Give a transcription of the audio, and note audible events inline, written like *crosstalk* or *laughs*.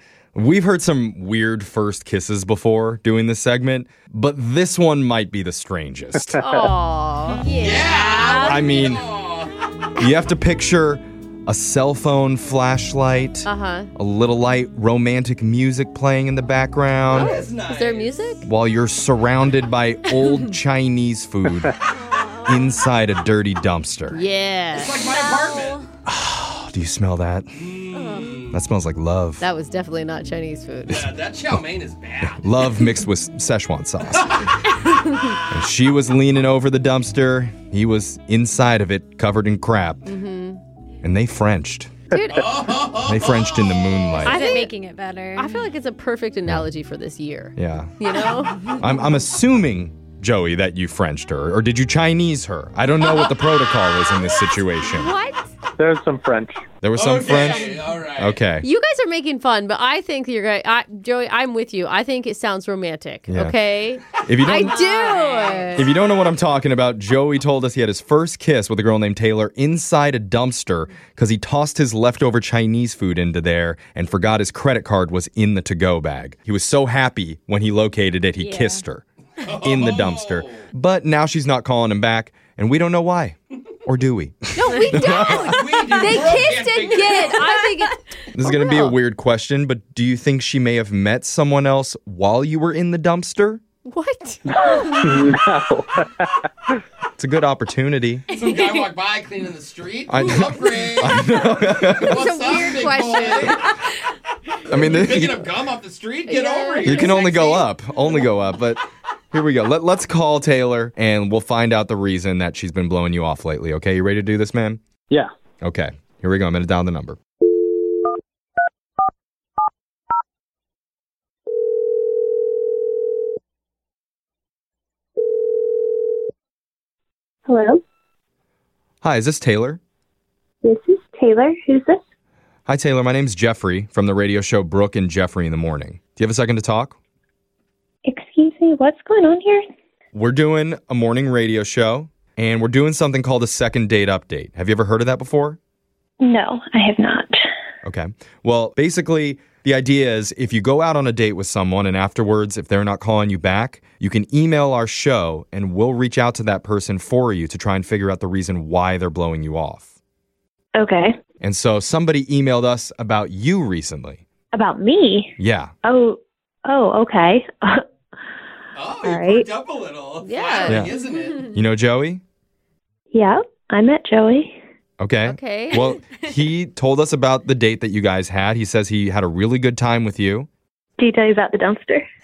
we've heard some weird first kisses before doing this segment, but this one might be the strangest. Aw. Yeah. I mean, you have to picture a cell phone flashlight, Uh huh. a little light romantic music playing in the background Is there music? while you're surrounded by old Chinese food inside a dirty dumpster. Yeah. Do you smell that? That smells like love. that was definitely not Chinese food. Uh, that chow mein is bad. love mixed with Szechuan sauce. and she was leaning over the dumpster. He was inside of it, covered in crap. Mm-hmm. And they Frenched. Dude, They Frenched in the moonlight. I think- making it better. I feel like it's a perfect analogy for this year. yeah. You know? I'm, I'm assuming, Joey, that you Frenched her, or did you Chinese her? I don't know what the protocol is in this situation. *laughs* what? There's some French. There was some Okay, French. all right. Okay. You guys are making fun, but I think you're going I Joey, I'm with you. I think it sounds romantic. Yeah. Okay? If you I don't, do. if you don't know what I'm talking about, Joey told us he had his first kiss with a girl named Taylor inside a dumpster because he tossed his leftover Chinese food into there and forgot his credit card was in the to-go bag. He was so happy when he located it, he kissed her in the dumpster. But now she's not calling him back, and we don't know why, or do we? *laughs* No, *laughs* we don't. We do they broke kissed it, big- again. I think it's This is going to be a weird question, but do you think she may have met someone else while you were in the dumpster? what? It's a good opportunity. Some guy walked by cleaning the street. I- I know. *laughs* I know. What's a up, weird *laughs* big question. boy? I mean, Picking up gum off the street? Get Yeah. over here. You can only go sexy. up, only go up. But here we go. Let, let's call Taylor and we'll find out the reason that she's been blowing you off lately. Okay, you ready to do this, man? Yeah. Okay, here we go. I'm going to dial the number. Hello, Hi, is this Taylor? this is Taylor. Who's this? Hi, Taylor. My name's Jeffrey from the radio show Brooke and Jeffrey in the Morning. Do you have a second to talk? Excuse me, what's going on here? We're doing a morning radio show and we're doing something called a second date update. Have you ever heard of that before? No, I have not. Okay. Well, basically, the idea is if you go out on a date with someone and afterwards, if they're not calling you back, you can email our show and we'll reach out to that person for you to try and figure out the reason why they're blowing you off. Okay. And so somebody emailed us about you recently. About me? Yeah. Oh, oh, okay. *laughs* Oh, All you right. perked up a little. Yeah. Flattering, Yeah. *laughs* Isn't it? You know Joey? yeah, I met Joey. Okay. Okay. *laughs* Well, *laughs* he told us about the date that you guys had. He says he had a really good time with you. Details at the dumpster.